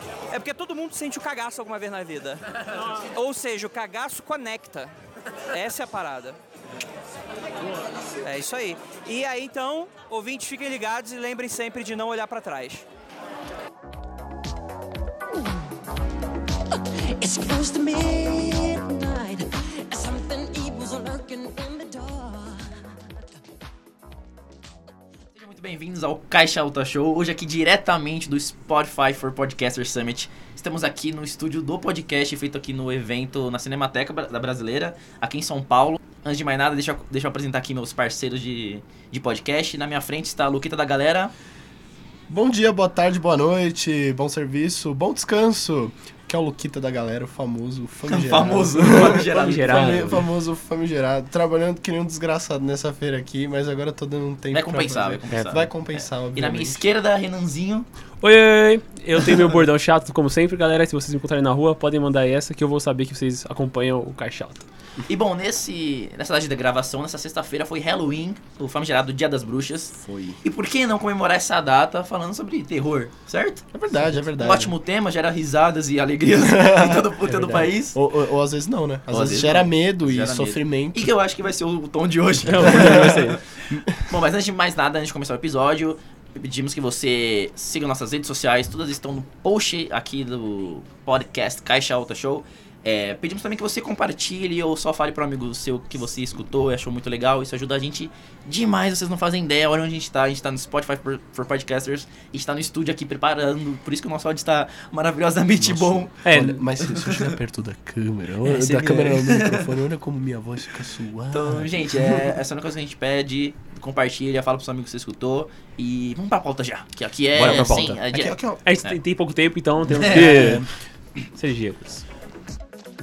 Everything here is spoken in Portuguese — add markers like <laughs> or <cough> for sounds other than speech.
É porque todo mundo sente o cagaço alguma vez na vida. Ou seja, o cagaço conecta. Essa é a parada. É isso aí. E aí, então, ouvintes, fiquem ligados e lembrem sempre de não olhar pra trás. It's close to midnight. and Something evil's lurking in the dark. Sejam muito bem-vindos ao Caixa Alta Show, hoje aqui diretamente do Spotify for Podcasters Summit. Estamos aqui no estúdio do podcast, feito aqui no evento na Cinemateca Bra- da Brasileira, aqui em São Paulo. Antes de mais nada, deixa eu, deixa eu apresentar aqui meus parceiros de, de podcast. Na minha frente está a Luquita da Galera. Bom dia, boa tarde, boa noite, bom serviço, bom descanso. Que é o Luquita da galera, o famoso famigerado. Famoso, Fami- Geraldo. Fami famoso famigerado. Trabalhando que nem um desgraçado nessa feira aqui, mas agora tô dando um tempo Vai pra compensar, vai fazer. compensar. É. Vai compensar, obviamente. E na minha esquerda, Renanzinho. Oi, oi, oi. Eu tenho meu bordão chato, como sempre, galera. Se vocês me encontrarem na rua, podem mandar essa que eu vou saber que vocês acompanham o Caixa Alto. E bom, nesse, nessa data de gravação, nessa sexta-feira, foi Halloween, o famigerado Dia das Bruxas. Foi. E por que não comemorar essa data falando sobre terror, certo? É verdade, é verdade. Um ótimo tema, gera risadas e alegrias <laughs> em todo, É em todo o verdade. país. Ou, ou- ou às vezes não, né? Às Ou às vezes vezes gera não. medo Gera e medo. sofrimento. E que eu acho que vai ser É, o tom de hoje. <laughs> Bom, mas antes de mais nada, antes de começar o episódio, pedimos que você siga nossas redes sociais, todas estão no post aqui do podcast Caixa Alta Show. É, pedimos também que você compartilhe ou só fale para um amigo seu que você escutou e achou muito legal. Isso ajuda a gente demais, vocês não fazem ideia. Olha onde a gente tá. A gente tá no Spotify for, for Podcasters. A gente tá no estúdio aqui preparando. Por isso que o nosso áudio está maravilhosamente bom. É, Olha, mas se você chegar perto da <laughs> câmera, olha- você da vê. câmera não, do microfone, olha como minha voz fica suada. Então, gente, é, essa é uma coisa que a gente pede. Compartilha, fala pros seus amigos que você escutou. E vamos pra pauta já. Que aqui é. Bora pra sem- pauta. é de- Aqui, aqui, ó. a gente tem- tem pouco tempo, então temos É. que ser gêmeos.